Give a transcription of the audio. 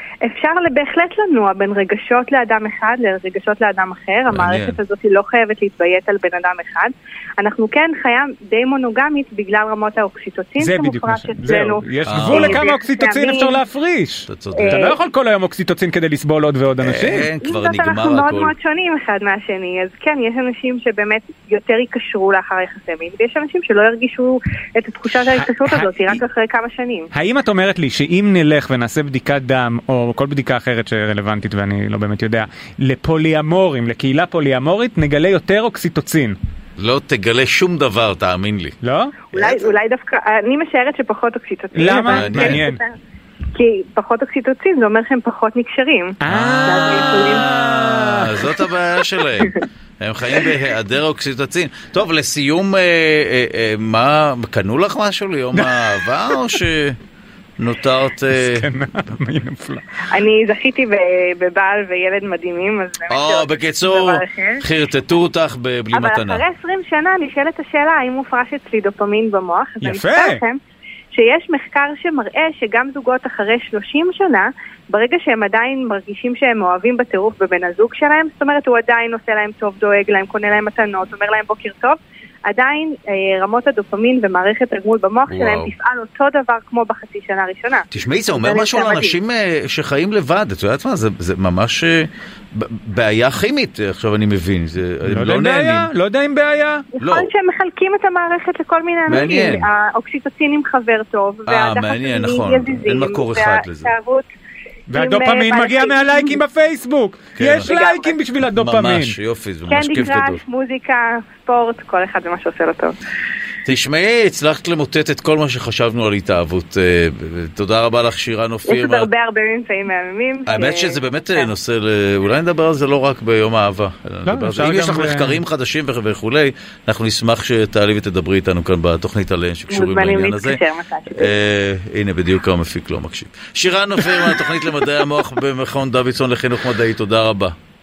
אפשר בהחלט לנוע בין רגשות לאדם אחד לרגשות לאדם אחר. המערכת הזאת היא לא חייבת להתביית על בן אדם אחד. אנחנו כן חיה די מונוגמית בגלל רמות האוקסיטוצין זה בדיוק מה שמופרש ש... זהו, אצלנו. יש אה. גבול אה, לכמה זה אוקסיטוצין פעמים. אפשר להפריש. אתה צודק. אה, אתה לא יכול כל היום אוקסיטוצין כדי לסבול עוד ועוד אנשים. אין, עם כבר אה, זאת אנחנו נגמר מאוד הכל. מאוד שונים אחד מהשני, אז כן, יש אנשים שבאמת יותר ייקשרו לאחר יחסי מין, ויש אנשים שלא ירגישו את התחושה של ההתקשרות ה- הזאת, היא רק ה- אחרי כמה שנים. האם את אומרת לי שאם נלך ונעשה בדיקת דם, או כל בדיקה אחרת שרלוונטית ואני לא באמת יודע, לפוליאמורים, לקהילה פוליאמורית, נגלה יותר אוקסיטוצין, לא תגלה שום דבר, תאמין לי. לא? אולי, אולי דווקא, אני משערת שפחות אוקסיטוצין. למה? אבל- כן. מעניין. כי פחות אוקסיטוצין זה אומר שהם פחות נקשרים. אה, זאת הבעיה שלהם. הם חיים בהיעדר אוקסיטוצין. טוב, לסיום, אה, אה, אה, מה, קנו לך משהו ליום האהבה, או שנותרת... אה, היא נפלה. אני זכיתי ב- בבעל וילד מדהימים, אז באמת... זה או, עוד בקיצור, דבר אחר. חרטטו אותך ב- בלי אבל מתנה. אחרי 20 שנה נשאלת השאלה האם הופרש אצלי דופמין במוח. אז אני יפה. אספר לכם שיש מחקר שמראה שגם זוגות אחרי 30 שנה, ברגע שהם עדיין מרגישים שהם מאוהבים בטירוף בבן הזוג שלהם, זאת אומרת הוא עדיין עושה להם טוב, דואג להם, קונה להם מתנות, אומר להם בוקר טוב, עדיין אה, רמות הדופמין ומערכת הגמול במוח וואו. שלהם תפעל אותו דבר כמו בחצי שנה הראשונה. תשמעי, זה אומר זה משהו מדהים. לאנשים אה, שחיים לבד, את יודעת מה, זה- זה ממש אה, ב- בעיה כימית, אה, עכשיו אני מבין, זה- הם לא יודע לא אם בעיה, נהנים. לא יודע אם בעיה. לא. יכול להיות נכון שהם מחלקים את המערכת לכל מיני מעניין. אה, אנשים. האוקסיטוצין עם חבר טוב, והדחף מעניין, המיני נכון. יזיזים, אין מקור אחד לזה. וההתאהבות עם, והדופמין אה, מגיע בעלי- מהלייקים בפייסבוק. כן. יש לגמרי. לייקים בשביל לא הדופמין. ממש, יופי, זה ממש קנדי כיף גדול. קראש, מוזיקה, ספורט, כל אחד ומה שעושה לו טוב. תשמעי, הצלחת למוטט את כל מה שחשבנו על התאהבות. אה, ב- ב- תודה רבה לך, שירן יש אופיר. עוד הרבה הרבה ממצאים מהממים. האמת ש- שזה באמת כן. אה, נושא, ל- אולי נדבר על זה לא רק ביום האהבה. אלא נדבר על זה. לא, אפשר אם יש גם אה, לך ב- מחקרים חדשים וכ- וכולי, אנחנו נשמח שתעלי ותדברי איתנו כאן בתוכנית עליהן שקשורים מוזמנים לעניין הזה. להתקשר מתי שתרצו. אה, הנה, בדיוק המפיק לא מקשיב. שירן אופיר מהתוכנית למדעי המוח במכון דוידסון לחינוך מדעי, תודה רבה.